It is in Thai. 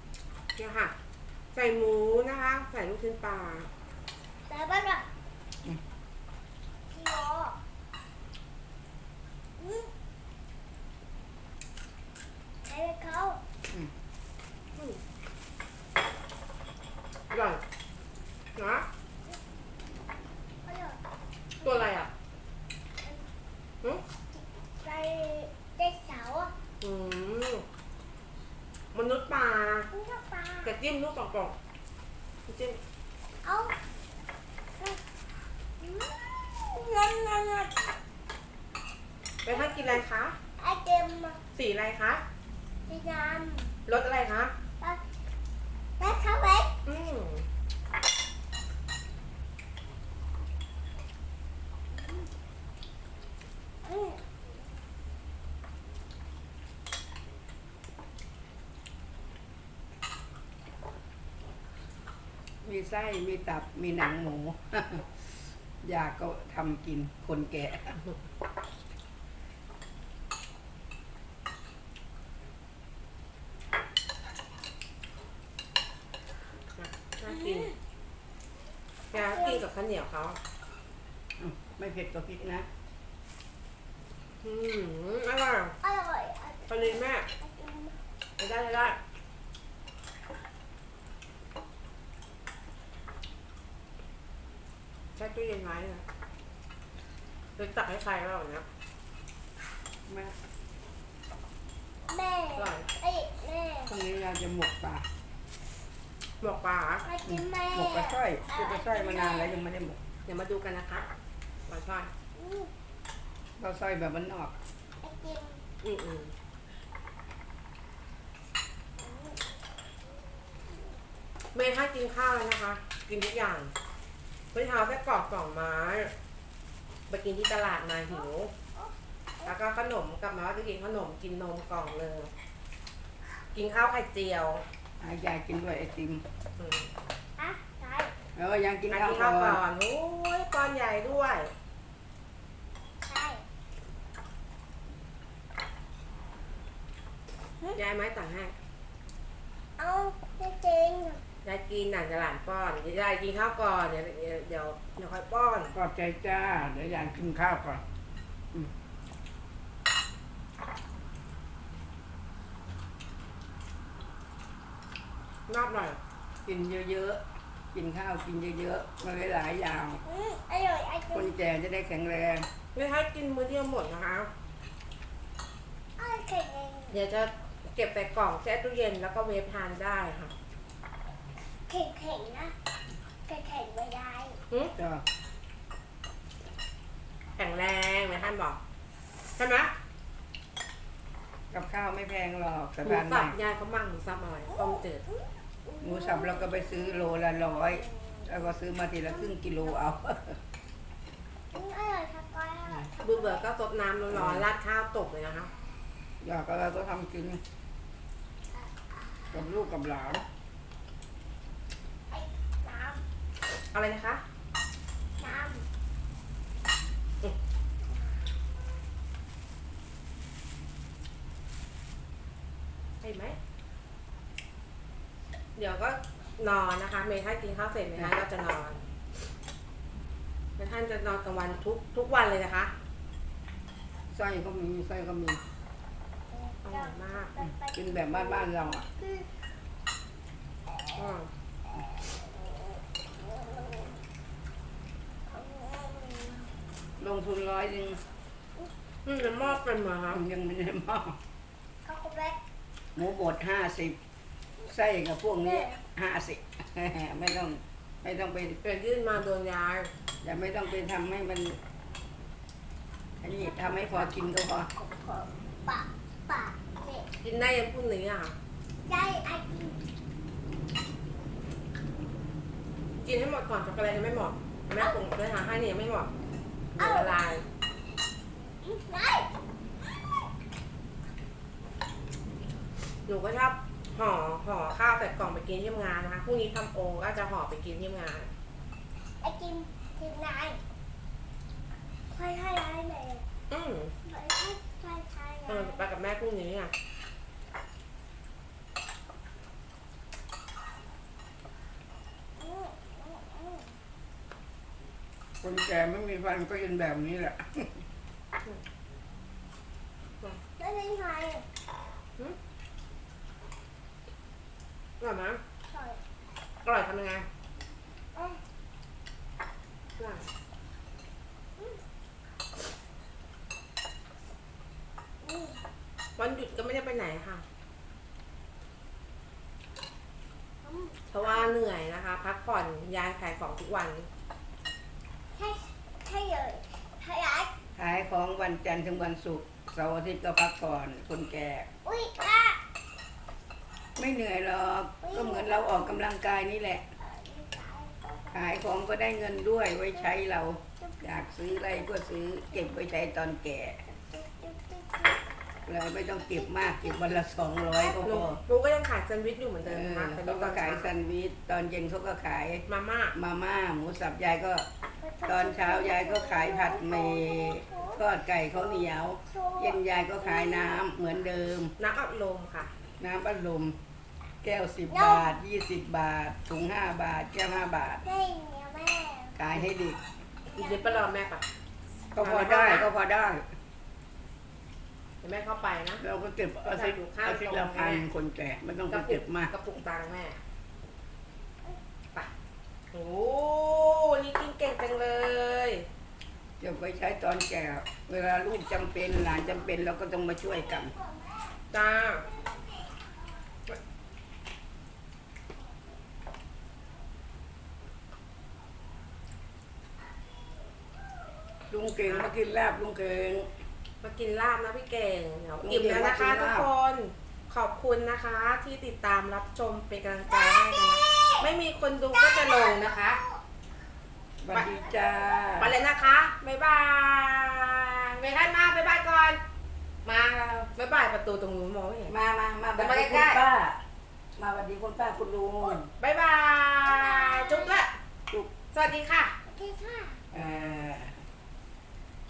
เนี่ยค่ะ ใส่หมูนะคะ ใส่ลูกชิ้นปลา แต่บ้านอะพี่โออืมใช้ไปเขา อืมอร่อยนะ อร่อย ตัวอะไรอะหึ ไปได้เสาอะ อืมมนุษย์ปลา คุณชอบปลา แต่จิ้มลูกกรอบๆจิ้ม เอาอืมนั่นนั่นนั่น ไปท่านกินอะไร คะไอเต็มสีอะไรคะสีน้รสอะไรคะำไปไปเข้าไปอืมอืมมีไส้ มีตับ มีหนังหมู อยากก็ทำกินคนแก่ น่ากินอยากกินกับข้าว เหนียวเขาอืมไม่เผ็ดก็พริกนะ อืมอร่อยอร่อยอะไปเลยแม่ไอติมไปได้ไปได้ใช้ตู้เย็นไว้นะจะตักให้ใครบ้างเนี่ยแม่แม่อร่อยไอ้ยแม่พรุ่งนี้เราจะหมกปลา หมกปลาเหรอไอติมแม่หมกปลาสร้อยคือปลาสร้อยมานานแล้วยังไม่ได้หมกเดี๋ยวมาดูกันนะคะปลาช่อนอืมปลาสร้อยแบบมันออกไอติมอืมอืมเมย์ให้กินข้าวแล้วนะคะ กินทุกอย่างเมื่อเช้าแค่กรอกกล่องไม้ไปกินที่ตลาดมาหิวแล้วก็ขนมกลับมาว่าจะกินขนมกินนมกล่องเลย กินข้าวไข่เจียว อายายกินด้วยไอติมอืมอะใช่เออยังกินอะข้าวกินก่ข้าวก่ออนนโอ้ยก้อนใหญ่ด้วย ใช่ยายไม้ต่างให้เอาไม่จริงยายกินหนังจะหลานป้อนยายกินข้าวก่อนเดี๋ยวเดี๋ยวเดี๋ยวเดี๋ยวค่อยป้อน ขอบใจจ้า เดี๋ยวยายกินข้าวก่อน นอกหน่อย กินเยอะๆ กินข้าวกินเยอะๆ มันหลายๆอย่าง อืมอร่อยไอคตินมแก่จะได้แข็งแรง ไม่ให้กินมื้อเดียวหมดนะคะไอ้ไข่แดงเดี๋ยวจะเก็บใส่กล่องแช่ตู้เย็นแล้วก็เวฟทานได้ค่ะแข็งแข็งๆนะแข็งแข็งๆไม่ได้หึจ้าแข็งแรงไหมท่านบอกใช่ไหมกับข้าวไม่แพงหรอกแต่หมูบ้านใหสัม่บยายเขามั่งหมูสับอร่อยต้มจืด หมูสับเราก็ไปซื้อโลละร้อยแล้วก็ซื้อมาทีละครึ่งกิโลเอาอืมอร่อยครับก้อยอร่อยบูเบอร์ก็ซดน้ำร้อนๆราดข้าวตกเลยนะคะอยากอะไรก็ทำกิน กับลูกกับหลานไอ้น้อะไรนะคะำน้เห็นไหม เดี๋ยวก็นอนนะคะ เมย์ถ้ากินข้าวเสร็จเมย์ท่านก็จะนอนเมย์ท่านจะนอนกลางวันทุกทุกวันเลยนะคะไส้ก็มีไส้ก็มีำอร่อยมากไปไปกินแบบบ้านๆเราอะอืมลงทุนร้อยหนึ่งอืมหม้อเป็นเหรอคะยังไม่ได้หม้อเขาก็แบ็คหมูบดห้าสิบ ไส้กับพวกนี้ห้าสิบไม่ต้องไม่ต้องไปเกิดยื่นมาโดนยายอย่าไม่ต้องไปทำให้มันอันนี้ทำให้พอกินก็พอปะปะเด็กกินได้ยังพรุ่งนี้อะ ใจไอ้กินกินให้หมดก่อนช็อกโกแลตยังไม่หมดแม่ปรุงเลยหาให้เนี่ยยังไม่หมดเดี๋ยวละลายไหน หนูก็ชอบ ห่อห่อข้าวใส่กล่องไปกินที่ทำงานนะคะพรุ่งนี้ทำโอก็จะห่อไปกินที่ทำงาน ไอ้กินกินไหนใช่ใช่ไหนไหนอืมใช่ใช่ใช่เออไปกับแม่พรุ่งนี้อะคนแก่ไม่มีฟันก็กินแบบนี้แหละไม่เป็นไง ร่อยไหมใช่อร่อยทำยังไงเอ้ยอร่อยนี่วันหยุดก็ไม่ได้ไปไหนค่ะ อืมเพราะว่าเหนื่อยนะคะ พักผ่อนยายขายของทุกวัน ใช่ใช่เลยใช่ไหมขายของวันจันทร์ถึงวันศุกร์เสาร์อาทิตย์ก็พักก่อนคนแก่ อุ้ยอะไม่ เหนื่อยหรอก ก็เหมือนเราออกกำลังกายนี่แหละ ขายของก็ได้เงินด้วยไว้ใช้เรา อยากซื้ออะไรก็ซื้อเก็บไว้ใช้ตอนแก่เลยไม่ต้องเก็บมากเก็บวันละสองร้อยก็หพนูอหนูก็ยังขายแซนด์วิชอยู่เหมือนเอเดิมอนะคะแต่เขาก็ขายแซนด์วิชตอนเย็นเขาก็ขายมาม่ามาม่าหมูสับยายก็ ตอนเช้ายายก็ขายผัดหมี่ทอดไก่ข้าวเหนียว เย็นยายก็ขายน้ำเหมือนเดิม น้ำอัดลมค่ะ น้ำอัดลม แก้วสิบบาทยี่สิบบาท ถุงห้าบาท แก้วห้าบาท ได้เนี่ยแม่ขายให้เด็กเดี๋ยวไปรอแม่ก่อนก็พอได้ก็พอได้ เดี๋ยวแม่เข้าไปนะ เราก็เก็บอาทิตย์อาทิตย์ละพันคนแก่ไม่ต้องกไประปุเก็กบมากกระปุกตังค์แม่ไปโอ้วันนี่กินเก่งจังเลยเก็บไว้ใช้ตอนแก่ เวลาลูกจำเป็นหลานจำเป็นเราก็ต้องมาช่วยกัน จ้า ลุงเก่งมากินลาบลุงเก่ง มากินลาบนะพี่เก่งเดี๋ยวโอเคอิ่มแล้วนะคะมากินทุกลาบคน ขอบคุณนะคะที่ติดตามรับชมเป็นกำลังใจให้กันนะไม่มีคนดูก็จะลงนะคะสวัสดีจ้าไปเลยนะคะ บ๊ายบายไม่ให้มาบ๊ายบายก่อน มาบ๊ายบายประตูตรงนู้นมองไม่เห็น มามามาเดี๋ยวสวัสดีมาคุใกล้ๆณป้า มาสวัสดีคุณป้าคุณลุงบ๊ายบาย จุ๊บด้วยจุ๊บสวัสดีค่ะโอเคค่ะเอ่อ